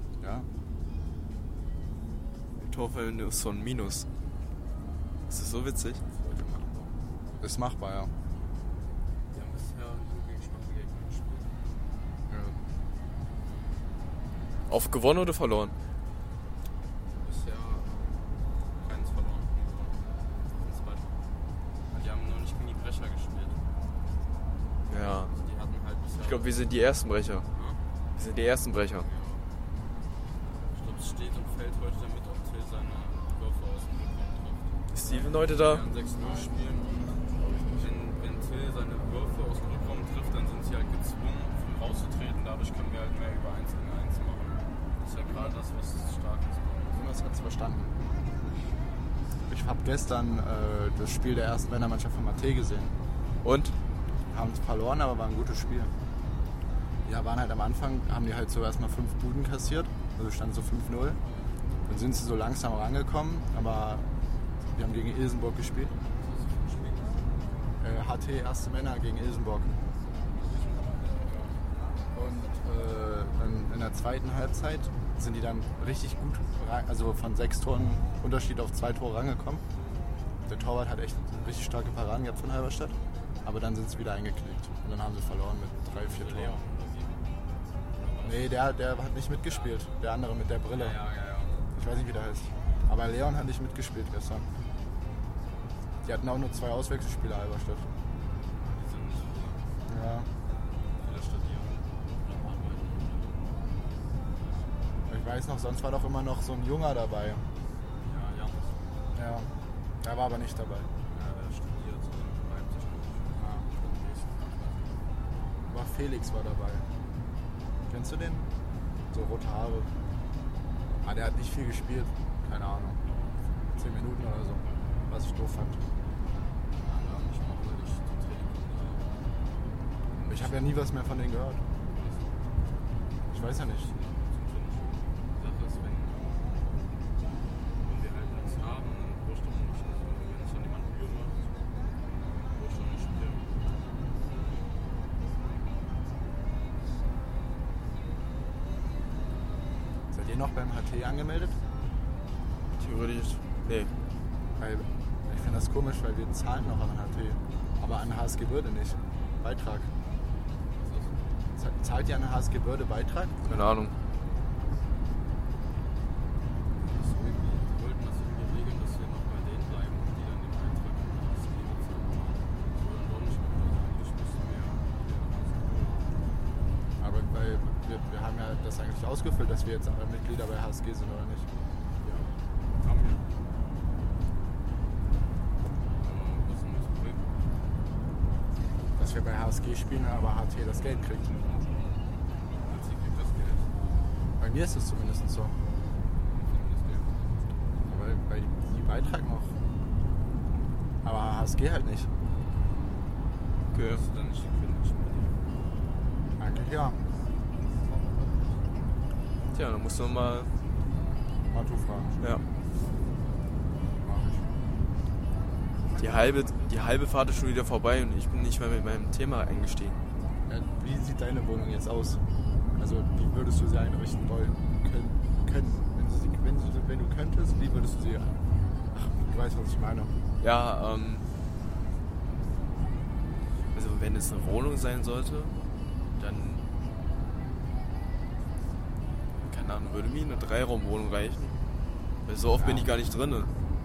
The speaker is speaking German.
Ja. Torverhältnis von Minus. Ist das so witzig? Ist machbar, ja. Wir haben bisher nur gegen schwache Gegner gespielt. Auf gewonnen oder verloren? Bisher keins verloren. Keins weiter. Die haben noch nicht gegen die Brecher gespielt. Ja. Also die hatten halt bisher. Ich glaube, wir sind die ersten Brecher. Ja. Wir sind die ersten Brecher. Ich glaube, es steht und fällt heute damit, ob Till seine Würfe aus dem Rückraum trifft. Ist Steven heute Wir da? werden 6-0 spielen und wenn, wenn Till seine Würfe aus dem Rückraum trifft, dann sind sie halt gezwungen, von rauszutreten. Dadurch können wir halt mehr über 1 gegen 1 machen. Das ist ja gerade das, was stark ist. Jonas hat es verstanden. Ich habe gestern äh, das Spiel der ersten Männermannschaft von Mate gesehen. Und? Haben verloren, aber war ein gutes Spiel. Ja, waren halt am Anfang, haben die halt so erstmal fünf Buden kassiert. Also stand so 5-0. Dann sind sie so langsam rangekommen, aber wir haben gegen Ilsenburg gespielt. Äh, HT erste Männer gegen Ilsenburg. Und äh, dann in der zweiten Halbzeit sind die dann richtig gut, ra- also von sechs Toren Unterschied auf zwei Tore rangekommen. Der Torwart hat echt richtig starke Paraden gehabt von Halberstadt, aber dann sind sie wieder eingeknickt. Und dann haben sie verloren mit drei, vier Leon Toren. oder sie. Nee, der, der hat nicht mitgespielt. Der andere mit der Brille. Ja, ja, ja. ja. Ich weiß nicht, wie der heißt. Aber Leon hat nicht mitgespielt gestern. Die hatten auch nur zwei Auswechselspieler Halberstadt. Die sind nicht so lang. Ja, Viele studieren. Noch arbeiten. ich weiß noch, sonst war doch immer noch so ein Junger dabei. Ja, Jan. Ja, der war aber nicht dabei. Ja, der studiert in Leipzig. Ja, Aber Felix war dabei. Kennst du den? So rote Haare. Ah, der hat nicht viel gespielt. Keine Ahnung. Zehn Minuten oder so. Was ich doof fand. ich mache wirklich zum Training. Ich habe ja nie was mehr von denen gehört. Ich weiß ja nicht. Sache ist, wenn, wenn wir halt nichts haben, dann brauchst du nicht. Also, wenn es dann jemand Mühe macht, brauchst du nicht spielen. Seid ihr noch beim HT angemeldet? Theoretisch. Nee. Weil ich finde das komisch, weil wir zahlen noch an HT, aber an HSG Bürde nicht. Beitrag. Das ist Z- Zahlt ihr an HSG Bürde Beitrag? Keine Ahnung. das irgendwie, die wollten das irgendwie regeln, dass wir noch bei denen bleiben, die dann den Eintrag in die HSG bezahlt haben. Das wurde dann doch nicht gemacht, also eigentlich müssen wir wieder nach Hause. Aber weil wir, wir haben ja das eigentlich ausgefüllt, dass wir jetzt alle Mitglieder bei HSG sind oder nicht. Ja, haben wir. Aber was ist denn das Problem? Dass wir bei HSG spielen, aber HT das Geld kriegt. Als sie kriegt das Geld. Bei mir ist es zumindest so. Das Geld. Weil, weil die Beitrag noch. Aber HSG halt nicht. Okay. Hast du dann nicht gekündigt bei dir? Eigentlich ja. Tja, dann musst du mal. Mal du fragen. Ja. Mach ich. Die halbe, die halbe Fahrt ist schon wieder vorbei und ich bin nicht mehr mit meinem Thema eingestiegen. Ja, Äh, wie sieht deine Wohnung jetzt aus? Also wie würdest du sie einrichten wollen können? können? Wenn, du sie, wenn, du, wenn du könntest, wie würdest du sie Ach, du weißt, was ich meine. Ja, ähm. Also, wenn es eine Wohnung sein sollte, dann. Keine Ahnung, würde mir eine Dreiraumwohnung reichen. Weil so oft bin Ja. ich gar nicht drinne.